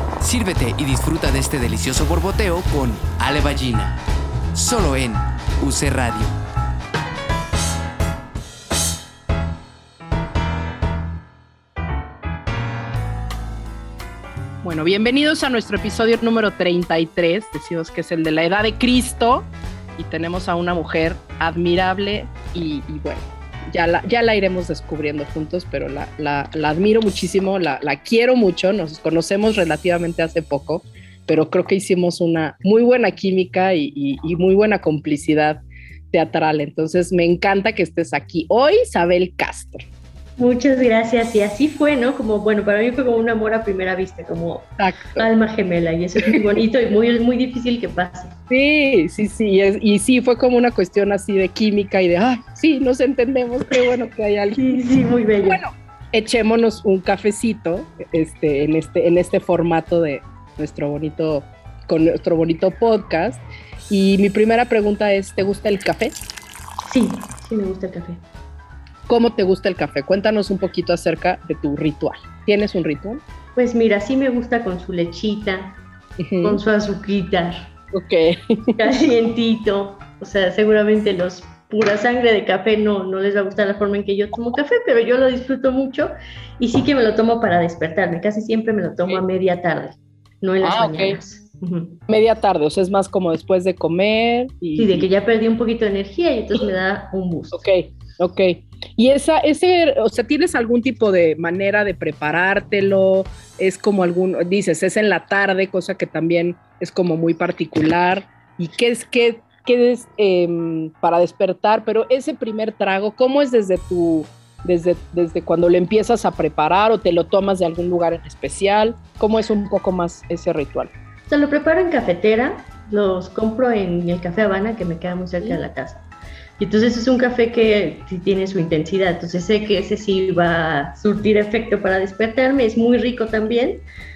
Sírvete y disfruta de este delicioso borboteo con Ale Ballina. Solo en UC Radio. Bueno, bienvenidos a nuestro episodio número 33. Decimos que es el de la edad de Cristo. Y tenemos a una mujer admirable y, y bueno, ya la, ya la iremos descubriendo juntos, pero la, la, la admiro muchísimo, la, quiero mucho, nos conocemos relativamente hace poco, pero creo que hicimos una muy buena química y, y muy buena complicidad teatral. Entonces me encanta que estés aquí hoy, Isabel Castro. Muchas gracias. Y así fue, ¿no? Como, bueno, para mí fue como un amor a primera vista, como alma gemela. Y eso es muy bonito y muy, muy difícil que pase. Sí, sí, sí. Y, sí, fue como una cuestión así de química y de, ah, sí, nos entendemos, qué bueno que hay alguien. Sí, sí, muy bello. Bueno, echémonos un cafecito este, en, este, en este formato de nuestro bonito, con nuestro bonito podcast. Y mi primera pregunta es, ¿te gusta el café? Sí, sí me gusta el café. ¿Cómo te gusta el café? Cuéntanos un poquito acerca de tu ritual. ¿Tienes un ritual? Pues mira, sí me gusta con su lechita, con su azuquita. Ok. Calientito. O sea, seguramente los pura sangre de café no, no les va a gustar la forma en que yo tomo café, pero yo lo disfruto mucho y sí que me lo tomo para despertarme. Casi siempre me lo tomo a media tarde, no en las ah, mañanas. Media tarde, o sea, es más como después de comer. Y... Sí, de que ya perdí un poquito de energía y entonces me da un boost. Ok, ok. Y esa, ese, o sea, ¿tienes algún tipo de manera de preparártelo? Es como algún, dices, es en la tarde, cosa que también es como muy particular. ¿Y qué es, qué, qué es em, para despertar? Pero ese primer trago, ¿cómo es desde tu, desde, desde cuando lo empiezas a preparar o te lo tomas de algún lugar en especial? ¿Cómo es un poco más ese ritual? O sea, lo preparo en cafetera, los compro en el Café Habana, que me queda muy cerca de la casa y entonces es un café que sí tiene su intensidad, entonces sé que ese sí va a surtir efecto para despertarme, es muy rico también.